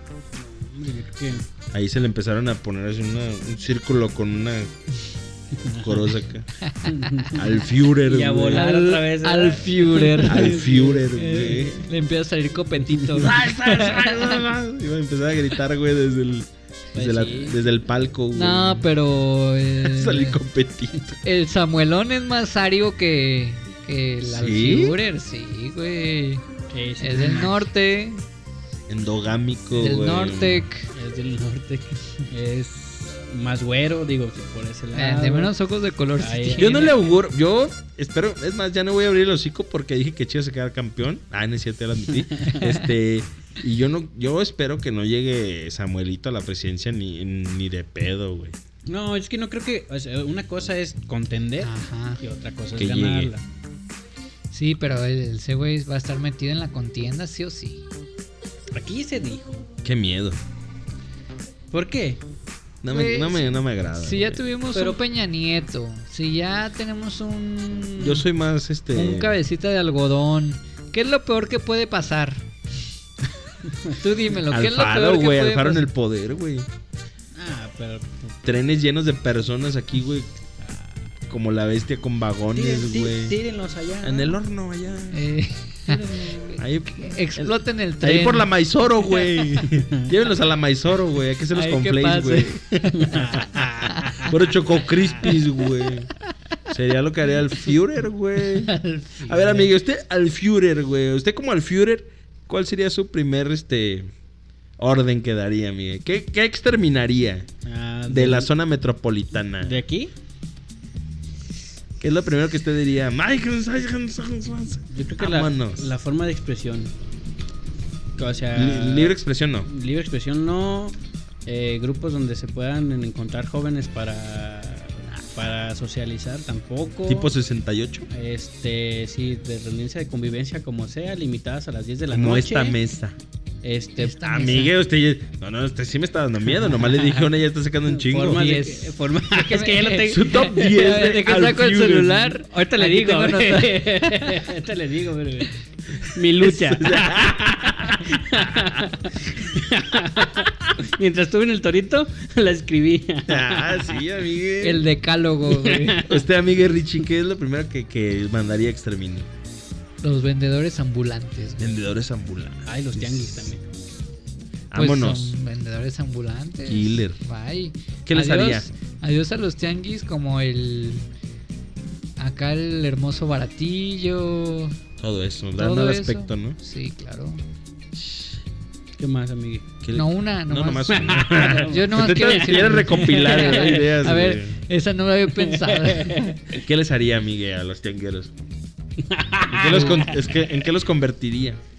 Hombre, yo creo que- Ahí se le empezaron a poner así una- un círculo con una corosa acá. Al Führer, Y a güey. volar. Al, otra vez, al ¿verdad? Führer. Al Führer, güey. Eh, Le empieza a salir copetito. Iba a empezar a gritar, güey, desde el, desde la- sí. desde el palco, güey. Pues no, pero Salí el, con Petito. el Samuelón es más ario que, que el al ¿Sí? Führer, sí, güey. Sí, sí, Es sí, del ma- norte, Endogámico, güey. del norte. Es del norte. Es más güero, digo, que por ese Eh, lado. de menos ojos de color sí Ahí. Yo no le auguro, yo espero, es más, ya no voy a abrir el hocico porque dije que Chivas se quedar campeón. Ah, no es cierto, ya lo admití. Este, y yo no, yo espero que no llegue Samuelito a la presidencia ni, ni de pedo, güey. No, es que no creo que. o sea, una cosa es contender Ajá. y otra cosa Que es llegue. ganarla. Sí, pero el, el ese güey va a estar metido en la contienda, sí o sí. Aquí se dijo. Qué miedo. ¿Por qué? No me, Güey, no me, no me agrada. Si ya güey. tuvimos Pero- un Peña Nieto, si ya tenemos un. Yo soy más este. Un cabecita de algodón. ¿Qué es lo peor que puede pasar? Tú dímelo. ¿Qué es lo Alfaro, peor güey. que puede Alfaro en pasar? el poder, güey. Ah, pero. Trenes llenos de personas aquí, güey. Como la bestia con vagones, güey. Tírenlos allá. En el horno allá. Eh, Ahí, exploten el tren. ahí por la Maizoro, güey. Llévenlos a la Maizoro, güey. Hay que hacer los Ahí que conflays, güey. Puro Choco Crispis, güey. Sería lo que haría el Führer, güey. A ver, amigo, usted al Führer, güey. Usted como al Führer, ¿cuál sería su primer este orden que daría, amigo? ¿Qué, qué exterminaría Ah, de la zona metropolitana? ¿De aquí? ¿Qué es lo primero que usted diría? Michael Sagan, Sagan, Sagan. Yo creo que la, Vámonos. la forma de expresión. O sea. Li- libre expresión no. libre expresión no. eh, grupos donde se puedan encontrar jóvenes para. Para socializar tampoco. Tipo 68. Este, sí, de reunirse de convivencia como sea, limitadas a las 10 de la Como noche. esta mesa. Este, Esta Amigue, usted. No, no, usted sí me está dando miedo. Nomás le dije una y ya está sacando un chingo. forma de, Diez. que- forma, que es que ya lo me- tengo. Su top 10 de ¿De qué Al saco el Führer. celular? Ahorita le Aquí digo. tengo güey. nota. Ahorita le digo, pero, mi lucha. Mientras estuve en el torito, la escribí. Ah, sí, amigue. El decálogo, güey. Usted, amigue Richie, ¿qué es lo primero que, que mandaría a exterminar? Los vendedores ambulantes. güey. Vendedores ambulantes. Ay, los tianguis también. Pues Vámonos. son vendedores ambulantes. Killer. Bye. ¿Qué les Adiós- haría? Adiós a los tianguis como el... Acá el hermoso baratillo. Todo eso, um, todo nada al eso. aspecto, ¿no? Sí, claro. ¿Qué más, amigo? ¿Qué le- No, una, No, nomás nomás. una. Yo nomás Usted quiero te- decir... quiere recopilar eh, ideas. A ver, güey. esa no la había pensado. ¿Qué les haría, Miguel, a los tiangueros? ¿En qué los, con- es que- ¿en qué los convertiría?